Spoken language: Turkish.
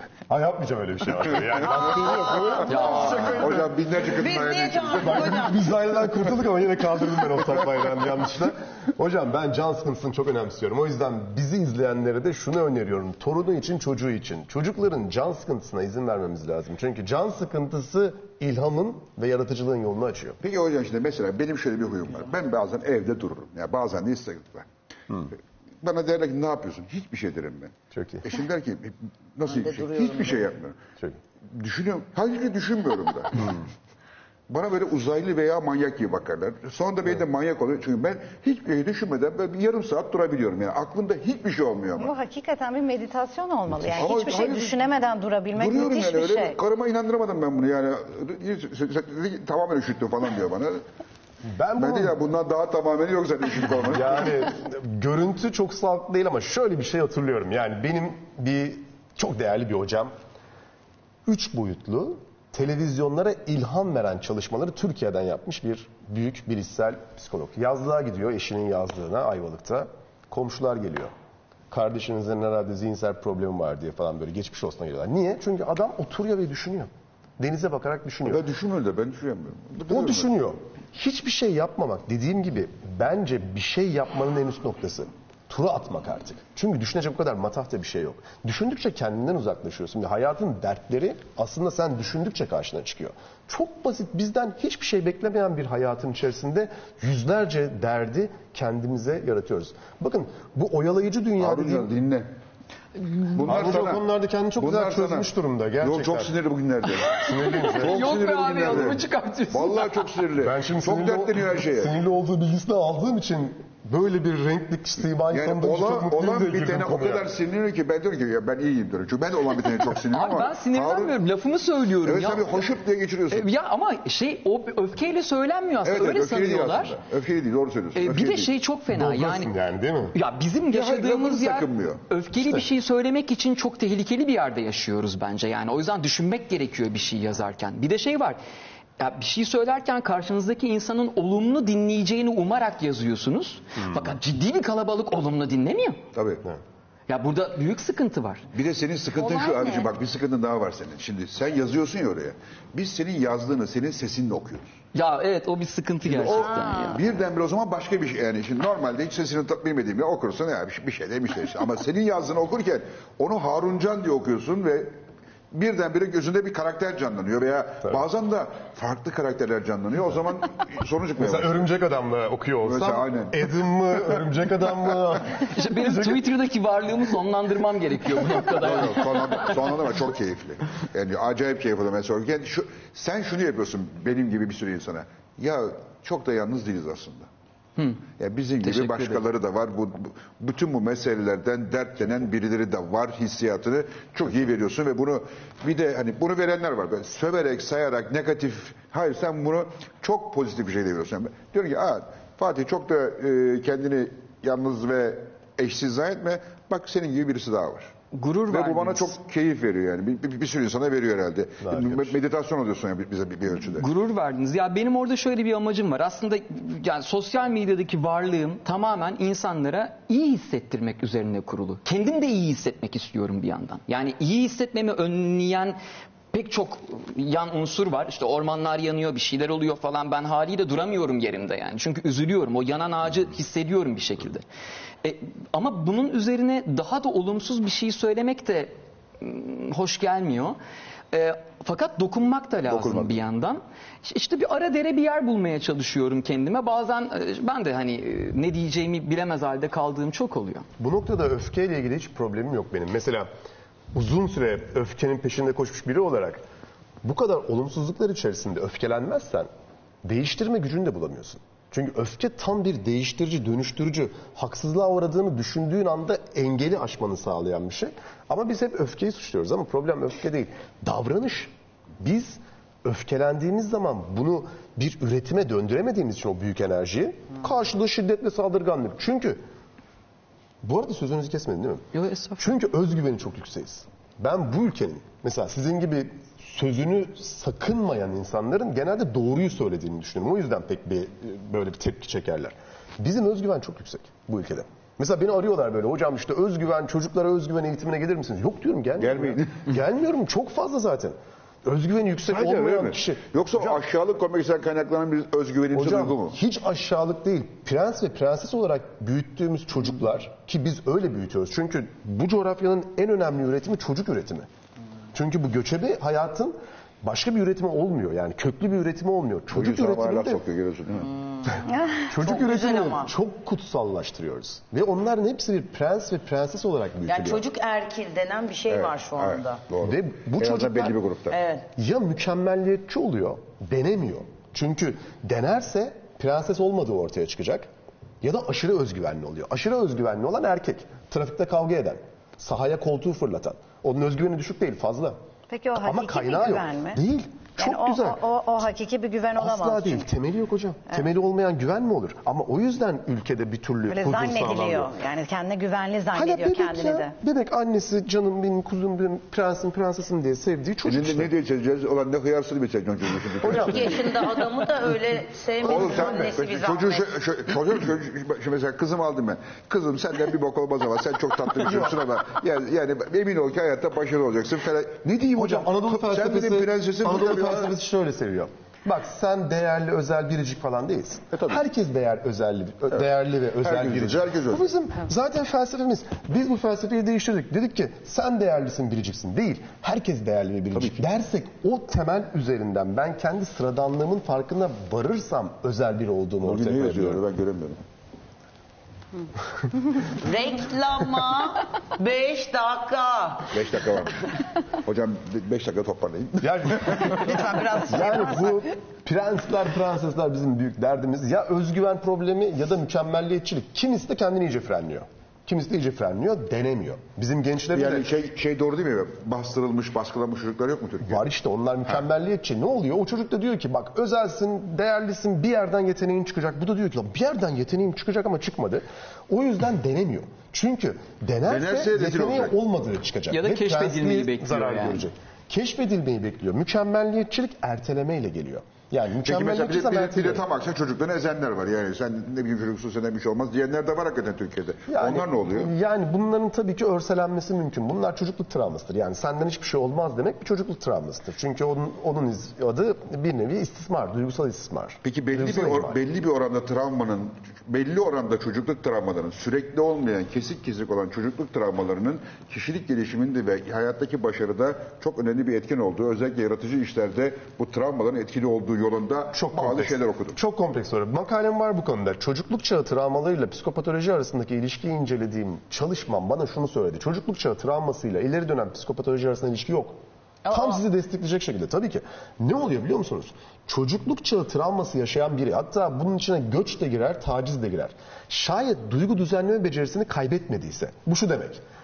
Ha yapmayacağım öyle bir şey var. Yani yok. Hocam binlerce kadın Biz niye hayal çağırdık Bak, hocam? biz daireden kurtulduk ama yine kaldırdım ben ortak bayrağını yanlışla. Hocam ben can sıkıntısını çok önemsiyorum. O yüzden bizi izleyenlere de şunu öneriyorum. Torunu için, çocuğu için. Çocukların can sıkıntısına izin vermemiz lazım. Çünkü can sıkıntısı ilhamın ve yaratıcılığın yolunu açıyor. Peki hocam şimdi mesela benim şöyle bir huyum var. Ben bazen evde dururum. Ya bazen de istedim Bana derler ki ne yapıyorsun? Hiçbir şey derim ben. Çok iyi. Eşim der ki nasıl hiçbir şey? Hiçbir şey yapmıyorum. Çok iyi. Düşünüyorum. Halbuki düşünmüyorum da. Bana böyle uzaylı veya manyak gibi bakarlar. Sonra da beni de manyak oluyor. Çünkü ben hiçbir şey düşünmeden böyle bir yarım saat durabiliyorum. Yani aklımda hiçbir şey olmuyor ama. Bu hakikaten bir meditasyon olmalı. Yani Ama hiçbir şey hayır, düşünemeden durabilmek Duruyorum müthiş yani bir öyle. şey. Karıma inandıramadım ben bunu yani. Tamamen üşüttüm falan diyor bana. Ben Ben bunu de ya bundan daha tamamen yok zaten üşüttük olmanı. Yani görüntü çok sağlıklı değil ama şöyle bir şey hatırlıyorum. Yani benim bir çok değerli bir hocam üç boyutlu televizyonlara ilham veren çalışmaları Türkiye'den yapmış bir büyük bilişsel psikolog. Yazlığa gidiyor eşinin yazlığına Ayvalık'ta. Komşular geliyor. Kardeşinizin herhalde zihinsel problemi var diye falan böyle geçmiş olsuna geliyorlar. Niye? Çünkü adam oturuyor ve düşünüyor. Denize bakarak düşünüyor. Ben düşünmüyorum da ben düşünemiyorum. O düşünüyor. Hiçbir şey yapmamak dediğim gibi bence bir şey yapmanın en üst noktası. Tura atmak artık. Çünkü düşünecek o kadar matahta bir şey yok. Düşündükçe kendinden uzaklaşıyorsun ve hayatın dertleri aslında sen düşündükçe karşına çıkıyor. Çok basit bizden hiçbir şey beklemeyen bir hayatın içerisinde yüzlerce derdi kendimize yaratıyoruz. Bakın bu oyalayıcı dünya Harun dediğim... Dinle. Bunlar Harun Can o konularda kendini çok güzel bunlar çözmüş durumda, gerçekten. Yok çok sinirli bugünlerde. Sinirliyim. çok Yok sinirli be abi, bugünlerde. adımı çıkartıyorsun. Vallahi çok sinirli. Ben şimdi çok sinirli, dertleniyor her şeye. sinirli olduğu bilgisini aldığım için böyle bir renkli simayı Yani tanıdığım için çok olan, mutluyum olan diye girdim bitene o konuya. kadar sinirleniyor ki ben diyorum ki ya ben iyiyim diyorum. Çünkü ben de olan bitene çok sinirliyim Abi ama. ben sinirlenmiyorum. Lafımı söylüyorum. Evet ya. tabii hoşup diye geçiriyorsun. E, Ya ama şey o öfkeyle söylenmiyor aslında. evet, Öyle öfkeli değil sanıyorlar. aslında. Öfkeli değil doğru söylüyorsun. E, bir Öfkeli de değil. şey çok fena yani. yani değil mi? Ya bizim hayır, yaşadığımız lafını yer sakınmıyor. öfkeli bir şey söylemek için çok tehlikeli bir yerde yaşıyoruz bence. Yani o yüzden düşünmek gerekiyor bir şey yazarken. Bir de şey var. Ya bir şey söylerken karşınızdaki insanın olumlu dinleyeceğini umarak yazıyorsunuz. Fakat ciddi bir kalabalık olumlu dinlemiyor. Tabii. Ya burada büyük sıkıntı var. Bir de senin sıkıntın Olay şu abiciğim bak bir sıkıntın daha var senin. Şimdi sen yazıyorsun ya oraya. Biz senin yazdığını senin sesinle okuyoruz. Ya evet o bir sıkıntı gerçekten ya. Birdenbire o zaman başka bir şey yani şimdi normalde hiç sesini bilmediğim ya okursun ya bir şey, bir şey demişler işte. Ama senin yazdığını okurken onu Haruncan diye okuyorsun ve birdenbire gözünde bir karakter canlanıyor veya bazen de farklı karakterler canlanıyor. O zaman sonuç çıkmıyor. Mesela örümcek adamla okuyor olsam Mesela aynen. Adam mı, örümcek adam mı? İşte benim Twitter'daki varlığımı sonlandırmam gerekiyor bu noktada. Yok, yani. yok, da var, çok keyifli. Yani acayip keyifli mesela. Yani şu, sen şunu yapıyorsun benim gibi bir sürü insana. Ya çok da yalnız değiliz aslında. Ya bizim gibi Teşekkür başkaları da var. Bu, bu- bütün bu meselelerden dertlenen birileri de var hissiyatını çok iyi veriyorsun ve bunu bir de hani bunu verenler var. Böyle söverek, sayarak, negatif. Hayır sen bunu çok pozitif bir şey veriyorsun. Yani diyorum ki Aa, Fatih çok da e, kendini yalnız ve eşsiz zannetme. Bak senin gibi birisi daha var. Gurur Ve bu bana çok keyif veriyor yani. Bir, bir, bir sürü insana veriyor herhalde. Harika. Meditasyon oluyorsun yani bize bir, bir ölçüde. Gurur verdiniz. Ya benim orada şöyle bir amacım var. Aslında yani sosyal medyadaki varlığım tamamen insanlara iyi hissettirmek üzerine kurulu. Kendim de iyi hissetmek istiyorum bir yandan. Yani iyi hissetmemi önleyen pek çok yan unsur var. İşte ormanlar yanıyor, bir şeyler oluyor falan. Ben haliyle duramıyorum yerimde yani. Çünkü üzülüyorum. O yanan ağacı hissediyorum bir şekilde. E, ama bunun üzerine daha da olumsuz bir şey söylemek de mm, hoş gelmiyor. E, fakat dokunmak da lazım Dokunmak. bir yandan. İşte bir ara dere bir yer bulmaya çalışıyorum kendime. Bazen e, ben de hani e, ne diyeceğimi bilemez halde kaldığım çok oluyor. Bu noktada öfkeyle ilgili hiç problemim yok benim. Mesela uzun süre öfkenin peşinde koşmuş biri olarak bu kadar olumsuzluklar içerisinde öfkelenmezsen değiştirme gücünü de bulamıyorsun. Çünkü öfke tam bir değiştirici, dönüştürücü, haksızlığa uğradığını düşündüğün anda engeli aşmanı sağlayan bir şey. Ama biz hep öfkeyi suçluyoruz ama problem öfke değil. Davranış. Biz öfkelendiğimiz zaman bunu bir üretime döndüremediğimiz için o büyük enerjiyi karşılığı şiddet ve saldırganlık. Çünkü bu arada sözünüzü kesmedin değil mi? Yok estağfurullah. Çünkü özgüveni çok yükseğiz. Ben bu ülkenin mesela sizin gibi sözünü sakınmayan insanların genelde doğruyu söylediğini düşünüyorum. O yüzden pek bir böyle bir tepki çekerler. Bizim özgüven çok yüksek bu ülkede. Mesela beni arıyorlar böyle hocam işte özgüven çocuklara özgüven eğitimine gelir misiniz? Yok diyorum gelmiyorum. Gelmeyin. Gelmiyorum çok fazla zaten. Özgüveni yüksek Sadece olmayan kişi. Yoksa Hocam- aşağılık komiksen kaynaklanan bir özgüvenimiz duygu mu? hiç aşağılık değil. Prens ve prenses olarak büyüttüğümüz çocuklar ki biz öyle büyütüyoruz. Çünkü bu coğrafyanın en önemli üretimi çocuk üretimi. Çünkü bu göçebe hayatın başka bir üretimi olmuyor. Yani köklü bir üretimi olmuyor. Çocuk laf üretiminde sokuyor görüyorsun değil mi? çocuk Çok güzel üretimini ama. çok kutsallaştırıyoruz. Ve onların hepsi bir prens ve prenses olarak büyütülüyor. Yani çocuk erkil denen bir şey var şu Evet, anda. doğru. Ve bu En azından çocuklar- belli bir grupta. Evet. ya mükemmelliyetçi oluyor, denemiyor. Çünkü denerse prenses olmadığı ortaya çıkacak. Ya da aşırı özgüvenli oluyor. Aşırı özgüvenli olan erkek. Trafikte kavga eden, sahaya koltuğu fırlatan. Onun özgüveni düşük değil, fazla. Peki o Ama hakiki bir kaynağı güven yok. mi? Değil. Çok Yani o, güzel. O, o, o hakiki bir güven olamaz. Asla değil. çünkü. Temeli yok hocam. Temeli olmayan güven mi olur? Ama o yüzden ülkede bir türlü Böyle huzur zannediliyor. sağlanmıyor. Yani kendine güvenli Hala zannediyor bebek kendini ya. de. Bebek annesi canım benim kuzum benim prensim prensesim diye sevdiği çocuk Ne, işte. ne diye çözeceğiz? Ulan ne hıyarsını bir çekeceksin çocuğu şimdi. Hocam 2 yaşında adamı da öyle sevmiyor. Oğlum sen Annesi bir çocuğu şu, şu, çocuğu şu, mesela kızım aldım ben. Kızım senden bir bok olmaz ama sen çok tatlı bir çocuksun ama yani, yani emin ol ki hayatta başarılı olacaksın falan. Ne diyeyim Hocam hocam? Anadolu Sen felsefesi, benim prensesim. Anadolu ya. felsefesi şöyle seviyor. Bak sen değerli, özel, biricik falan değilsin. E, tabii. herkes değer, özelli, ö- değerli ve özel, Herkes biricik. herkes özel. Bu bizim zaten felsefemiz. Biz bu felsefeyi değiştirdik. Dedik ki sen değerlisin, biriciksin. Değil. Herkes değerli ve biricik. Dersek o temel üzerinden ben kendi sıradanlığımın farkına varırsam özel biri olduğumu Bugün ortaya koyabiliyorum. ben göremiyorum. Reklama 5 dakika. 5 dakika var. Hocam 5 dakika toparlayayım. Yani, Lütfen biraz şey yani bu prensler, prensesler bizim büyük derdimiz. Ya özgüven problemi ya da mükemmelliyetçilik. Kimisi de kendini iyice frenliyor. Kimisi de iyice frenliyor, denemiyor. Bizim gençlerin de Yani şey şey doğru değil mi? Bastırılmış, baskılanmış çocuklar yok mu Türkiye'de? var işte onlar mükemmelliyetçi. Ne oluyor? O çocuk da diyor ki bak özelsin, değerlisin, bir yerden yeteneğin çıkacak. Bu da diyor ki "Lan bir yerden yeteneğim çıkacak ama çıkmadı. O yüzden denemiyor. Çünkü denerse, Denerse yeteneği olacak. olmadığı çıkacak. Ya da Ve keşfedilmeyi bekliyor zarar yani. görecek. Keşfedilmeyi bekliyor. Mükemmelliyetçilik ertelemeyle geliyor. Yani Peki mesela bir de, bir, de, bir de tam aksine çocuklarını ezenler var. Yani sen ne bileyim çocuksun senden bir şey olmaz diyenler de var hakikaten Türkiye'de. Yani- Onlar ne oluyor? Yani bunların tabii ki örselenmesi mümkün. Bunlar çocukluk travmasıdır. Yani senden hiçbir şey olmaz demek bir çocukluk travmasıdır. Çünkü onun, onun adı bir nevi istismar, duygusal istismar. Peki belli bir Duygusal or- ihmal. belli bir oranda travmanın belli oranda çocukluk travmalarının sürekli olmayan kesik kesik olan çocukluk travmalarının kişilik gelişiminde ve hayattaki başarıda çok önemli bir etken olduğu özellikle yaratıcı işlerde bu travmaların etkili olduğu yolunda Çok kompleks. şeyler okudum. Çok kompleks soru. Makalem var bu konuda. Çocukluk çağı travmalarıyla psikopatoloji arasındaki ilişkiyi incelediğim çalışmam bana şunu söyledi. Çocukluk çağı travmasıyla ileri dönem psikopatoloji arasında ilişki yok. Tam sizi destekleyecek şekilde tabii ki. Ne oluyor biliyor musunuz? Çocukluk çağı travması yaşayan biri hatta bunun içine göç de girer, taciz de girer. Şayet duygu düzenleme becerisini kaybetmediyse. Bu şu demek.